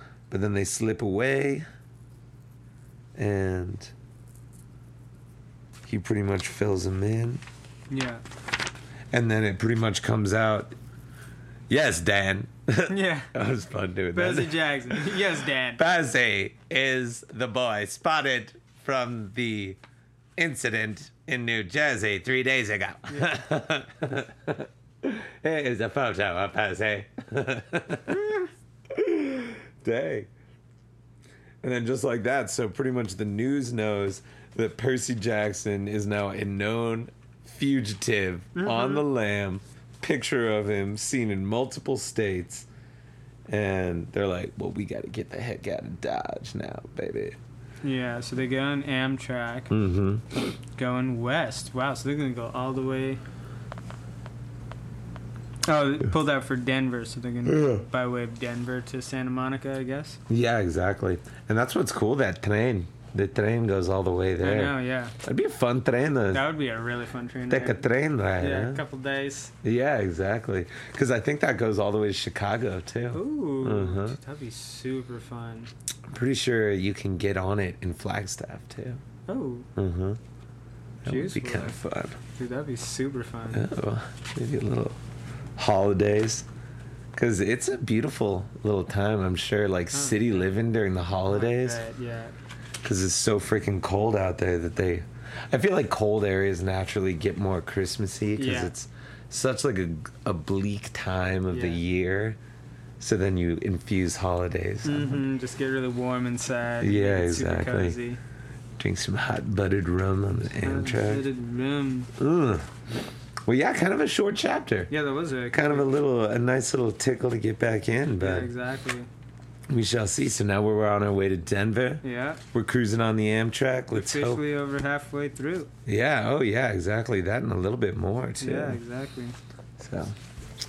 but then they slip away and he pretty much fills him in Yeah. and then it pretty much comes out yes dan that Yeah. was fun doing Bessie that Jackson. Yes, Dad. Bazzi is the boy spotted from the incident in New Jersey three days ago. Here is a photo of Bazzi. Dang. And then just like that, so pretty much the news knows that Percy Jackson is now a known fugitive on the lam. Picture of him seen in multiple states. And they're like, well, we got to get the heck out of Dodge now, baby. Yeah. So they go on Amtrak, Mm going west. Wow. So they're gonna go all the way. Oh, they pulled out for Denver. So they're gonna go by way of Denver to Santa Monica, I guess. Yeah, exactly. And that's what's cool that train. The train goes all the way I there. know. Yeah. It'd be a fun train That to would be a really fun train take a ride. train ride. Yeah. huh? A couple days. Yeah, exactly. Because I think that goes all the way to Chicago too. Ooh. Uh-huh. That'd be super fun. I'm pretty sure you can get on it in Flagstaff too. Oh. Mm-hmm. That Juice would be kind WRLD. of fun. Dude, that'd be super fun. Oh, maybe a little holidays. Because it's a beautiful little time, I'm sure. Like city living during the holidays, Hmm. Right, yeah. because it's so freaking cold out there that they. I feel like cold areas naturally get more Christmassy because Yeah. it's such like a, a bleak time of the Yeah. year So then you infuse holidays. hmm just get really warm inside. make Yeah, it super exactly. cozy. Drink some hot buttered rum on the Amtrak. Outfitted room. Ugh. Well, yeah, kind of a short chapter. Yeah, that was a Kind of a little, a nice little tickle to get back in, but Yeah, exactly. we shall see. So now we're on our way to Denver. Yeah, We're cruising on the Amtrak. Let's hope. officially over halfway through. Yeah. Oh, yeah. Exactly. That and a little bit more too. Yeah, exactly. So,